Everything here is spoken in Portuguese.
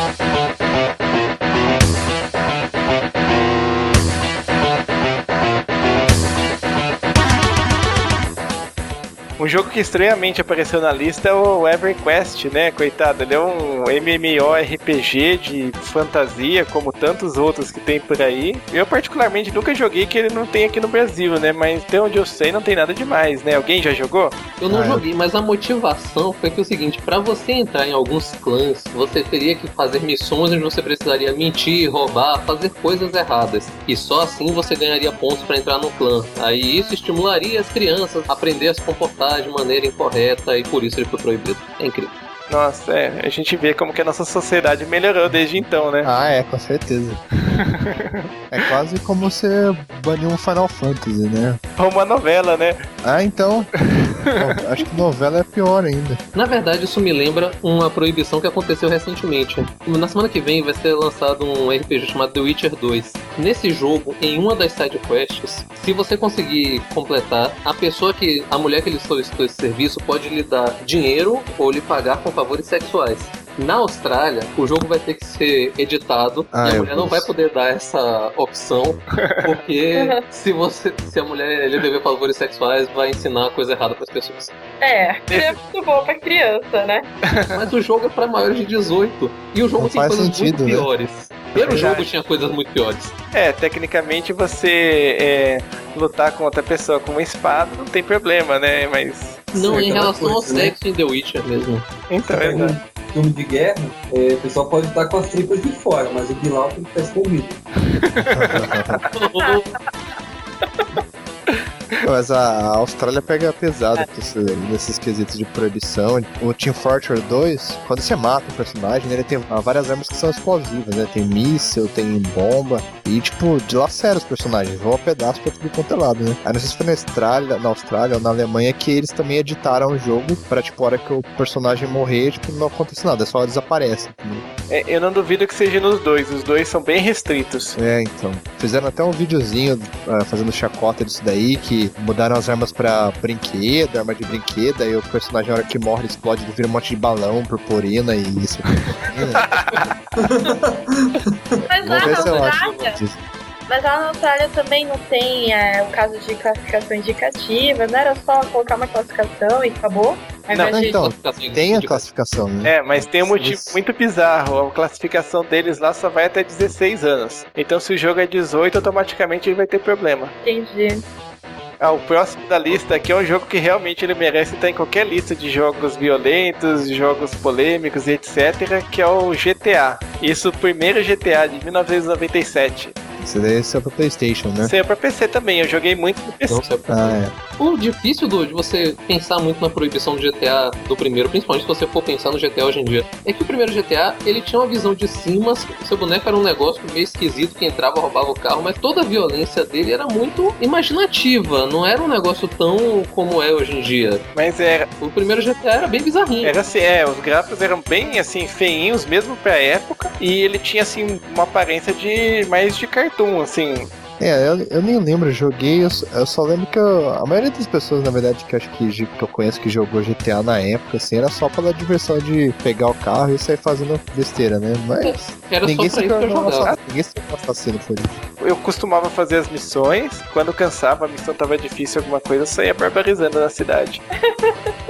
Um jogo que estranhamente apareceu na lista é o EverQuest, né? Coitado, ele é um MMORPG de fantasia, como tantos outros que tem por aí. Eu, particularmente, nunca joguei que ele não tem aqui no Brasil, né? Mas até onde eu sei, não tem nada demais, né? Alguém já jogou? Eu não Ah, é. joguei, mas a motivação foi que é o seguinte, pra você entrar em alguns clãs, você teria que fazer missões onde você precisaria mentir, roubar, fazer coisas erradas. E só assim você ganharia pontos pra entrar no clã. Aí isso estimularia as crianças a aprender a se comportar de maneira incorreta e por isso ele foi proibido. É incrível. Nossa, é, a gente vê como que a nossa sociedade melhorou desde então, né? Ah, é, com certeza. é quase como você banir um Final Fantasy, né? Ou uma novela, né? Ah, então. Bom, acho que novela é pior ainda. Na verdade, isso me lembra uma proibição que aconteceu recentemente. Na semana que vem vai ser lançado um RPG chamado The Witcher 2. Nesse jogo, em uma das side quests, se você conseguir completar, a pessoa que. a mulher que lhe solicitou esse serviço pode lhe dar dinheiro ou lhe pagar com favores sexuais. Na Austrália, o jogo vai ter que ser editado Ah, e a eu mulher não vai poder dar essa opção, porque se você se a mulher lhe dever favores sexuais, vai ensinar coisa errada para as pessoas. É, é muito bom pra criança, né? Mas o jogo é pra maiores de 18. E o jogo Não tem faz coisas sentido, muito né? piores. Pelo Verdade. jogo tinha coisas muito piores. É, tecnicamente você é, lutar com outra pessoa com uma espada não tem problema, né? Mas. Não, É em relação ao coisa, né? sexo em The Witcher mesmo. Então, Pega exato. um filme de guerra, é, o pessoal pode estar com as tripas de fora, mas o Bilal tem que estar escondido. Mas a Austrália pega pesado com esse- nesses quesitos de proibição. O Team Fortress 2, quando você mata o personagem, né, ele tem várias armas que são explosivas, né? Tem míssil, tem bomba. E, tipo, dilacera os personagens, voa pedaço pra tudo quanto é lado, né? Aí não sei se foi na Austrália, na Austrália ou na Alemanha que eles também editaram o jogo pra, tipo, a hora que o personagem morrer, tipo, não acontece nada, é só desaparece. entendeu? É, eu não duvido que seja nos dois. Os dois são bem restritos. É, então. Fizeram até um videozinho ah, fazendo chacota disso daí, que mudaram as armas pra brinquedo, arma de brinquedo, aí o personagem, na hora que morre, explode, ele vira um monte de balão, purpurina e isso. Mas lá na. Austrália, mas lá na Austrália também não tem é, o caso de classificação indicativa, não era só colocar uma classificação e acabou? Não, de- então, Tem a classificação, né? É, mas tem um motivo Isso. muito bizarro. A classificação deles lá só vai até 16 anos. Então, se o jogo é 18, automaticamente ele vai ter problema. Entendi. Ah, o próximo da lista aqui é um jogo que realmente ele merece estar em qualquer lista de jogos violentos, jogos polêmicos e etc, que é o GTA. Isso, o primeiro GTA de 1997. Isso daí é só pra Playstation, né? Saiu pra PC também, eu joguei muito no PC. Não sei Ah, é. O difícil do, de você pensar muito na proibição do GTA do primeiro, principalmente se você for pensar no GTA hoje em dia, é que o primeiro GTA ele tinha uma visão de cima, seu boneco era um negócio meio esquisito que entrava, roubava o carro, mas toda a violência dele era muito imaginativa, não era um negócio tão como é hoje em dia. Mas era, O primeiro GTA era bem bizarrinho. era assim, é, os gráficos eram bem assim, feinhos mesmo pra época. E ele tinha assim uma aparência de mais de cartoon, assim. É, eu, eu nem lembro, joguei, eu, só- eu só lembro que eu- a maioria das pessoas, na verdade, que eu acho que, que eu conheço que jogou GTA na época, assim, era só pela diversão de pegar o carro e sair fazendo besteira, né? Mas Era ninguém só se pra isso que eu tornou jogava. assassino, ninguém se tornou assassino por isso. Eu costumava fazer as missões, quando cansava, a missão tava difícil, alguma coisa, eu saía barbarizando na cidade.